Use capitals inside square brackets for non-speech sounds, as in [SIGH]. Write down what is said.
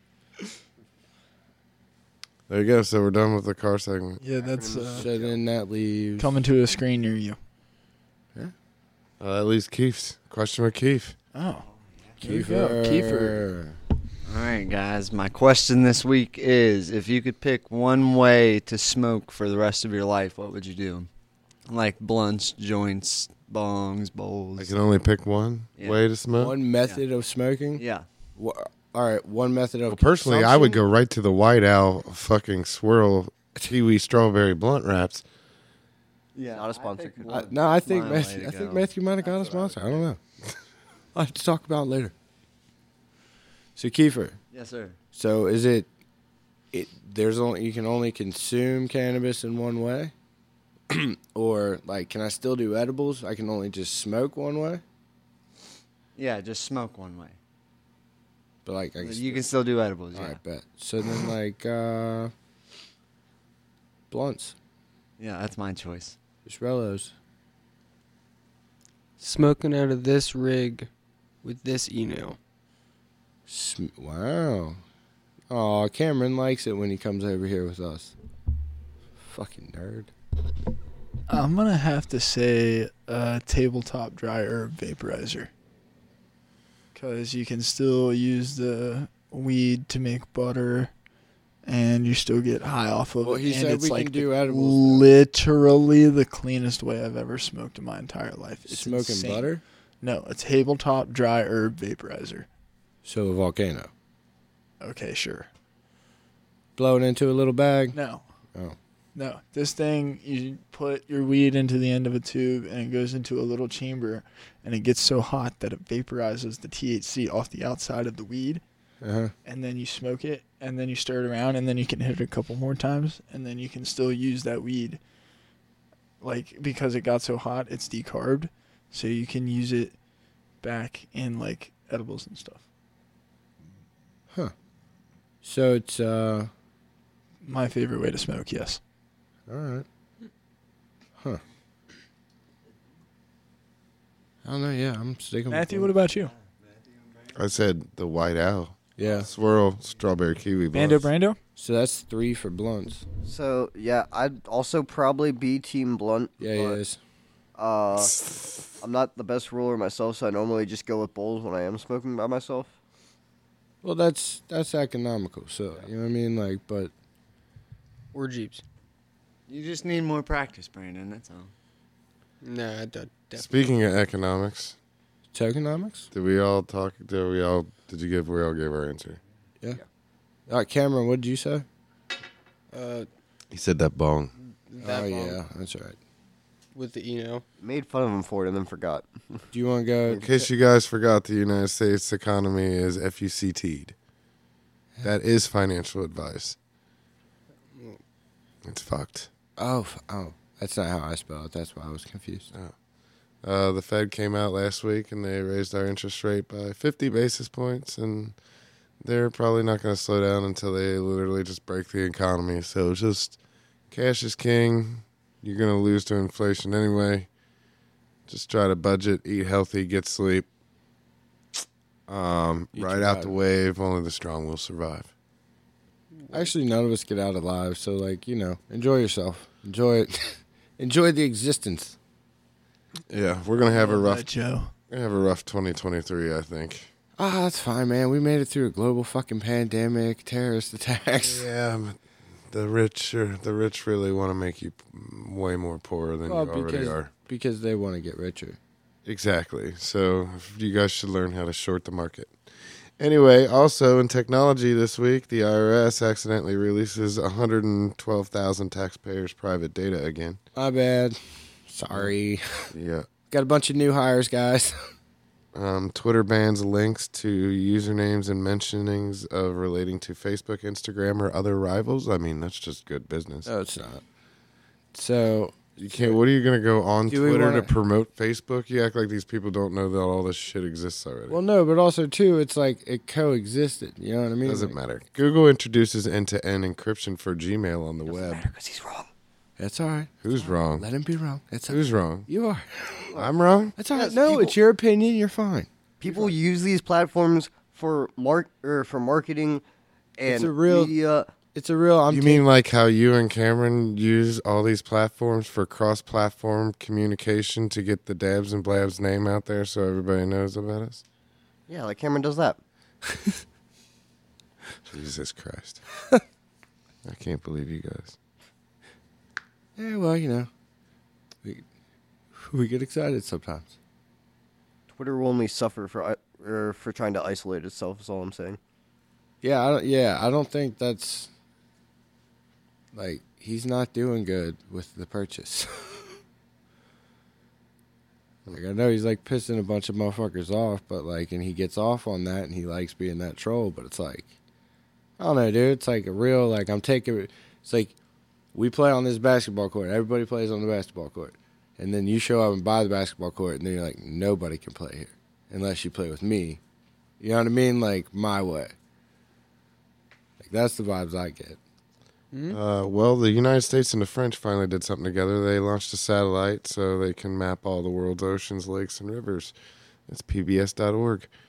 There you go. So we're done with the car segment. Yeah, that's uh, so then that leaves. coming to a screen near you. Uh, at least Keith's question with Keith. Oh, Kiefer. Kiefer. All right, guys. My question this week is: If you could pick one way to smoke for the rest of your life, what would you do? like blunts, joints, bongs, bowls. I can only pick one Yeah. way to smoke. One method of smoking. yeah. Wha- all right, one method of. Well, personally, I would go right to the White Owl fucking swirl kiwi strawberry blunt wraps. Yeah. Not a sponsor. picked I, one. no, I think Mile way Matthew, to I think go. Matthew might have got a sponsor. I, don't know. [LAUGHS] I'll have to talk about it later. So Kiefer, Yes, sir. so is it? It there's only you can only consume cannabis in one way, [CLEARS THROAT] or like can I still do edibles? I can only just smoke one way, Yeah, just smoke one way. but like I You can still do edibles. All Yeah. right, bet. So then like uh blunts, Yeah, that's my choice. just rellos. Smoking out of this rig with this email. Sm- wow. Oh, Cameron likes it when he comes over here with us. Fucking nerd. I'm gonna have to say a tabletop dryer vaporizer, because you can still use the weed to make butter, and you still get high off of Well, it. he and said it's we like can do the- edibles now. literally the cleanest way I've ever smoked in my entire life. It's Smoking insane. butter? No, a tabletop dry herb vaporizer. So a volcano. Okay, sure. Blow it into a little bag. No. Oh. No. This thing, you put your weed into the end of a tube and it goes into a little chamber and it gets so hot that it vaporizes the THC off the outside of the weed. Uh-huh. And then you smoke it and then you stir it around and then you can hit it a couple more times and then you can still use that weed. Like, because it got so hot, it's decarbed. So you can use it back in like edibles and stuff. So it's uh My favorite way to smoke, yes. all right. Huh. I don't know, yeah, I'm Oh, sticking Matthew, what with about you? I said the White Owl Yeah. swirl strawberry kiwi Mando blunts. Brando? So that's 3 for blunts. So yeah, I'd also probably be Team Blunt. Yeah, but, yeah. it's- Uh, I'm not the best ruler myself, so I normally just go with bowls when I am smoking by myself. Well, that's that's economical. So, you know what I mean like but Or Jeeps. You just need more practice, Brandon. That's all. Nah, I don't. Definitely. Speaking of economics, tokenomics? did we all talk? Did we all? Did you give? We all gave our answer. All right, Cameron, what did you say? Uh, He said that bong. that oh bomb yeah, that's right. With the email. Made fun of him for it and then [LAUGHS] forgot. Do you want to go? In case you guys forgot, the United States economy is FUCT'd. That is financial advice. It's fucked. Oh, f- oh, that's not how I spell it. That's why I was confused. Uh, the Fed came out last week and they raised our interest rate by 50 basis points, and they're probably not going to slow down until they literally just break the economy. So just cash is king. You're going to lose to inflation anyway. Just try to budget, eat healthy, get sleep. Um, Eat ride your out the vitamin. wave. Only the strong will survive. Actually, none of us get out alive. So, like, you know, enjoy yourself. Enjoy it. [LAUGHS] enjoy the existence. Yeah, we're gonna have a rough, Joe. we're gonna have a rough 2023, I think. Ah, that's fine, man. We made it through a global fucking pandemic, terrorist attacks. Yeah, but the rich, are, the rich really want to make you p- way more poorer than Well, you already because- are. [LAUGHS] Because they want to get richer. Exactly. So you guys should learn how to short the market. Anyway, also in technology this week, the IRS accidentally releases 112,000 taxpayers' private data again. My bad. Sorry. Yeah. Got a bunch of new hires, guys. [LAUGHS] Um, Twitter bans links to usernames and mentionings of relating to Facebook, Instagram, or other rivals. I mean, that's just good business. no, it's not. So, You can't. What are you gonna go on Do we Twitter wanna- to promote Facebook? You act like these people don't know that all this shit exists already. well, no, but also too, it's like it coexisted. You know what I mean? Like, Doesn't matter. Google introduces end-to-end encryption for Gmail on the web. That's all right. Who's wrong? Let him be wrong. That's all Who's wrong? You are. I'm wrong. That's all right. Yes, no, people- it's your opinion. You're fine. People use these platforms for mark or for marketing It's and a real- media. It's a real. I'm You mean like how you and Cameron use all these platforms for cross-platform communication to get the Dabs and Blabs name out there so everybody knows about us? Yeah, like Cameron does that. Jesus Christ! I can't believe you guys. Yeah, well, you know. We, we get excited sometimes. Twitter will only suffer for i- er, for trying to isolate itself. Is all I'm saying. Yeah, I don't, yeah, I don't think that's like he's not doing good with the purchase. [LAUGHS] like I know he's like pissing a bunch of motherfuckers off, but like, and he gets off on that, and he likes being that troll. But it's like, I don't know, dude. It's like a real like I'm taking. It's like we play on this basketball court. Everybody plays on the basketball court, and then you show up and buy the basketball court, and then you're like, nobody can play here unless you play with me. You know what I mean? Like my way. Like that's the vibes I get. Mm-hmm. Uh, well, the United States and the French finally did something together. They launched a satellite so they can map all the world's oceans, lakes, and rivers. It's pbs.org.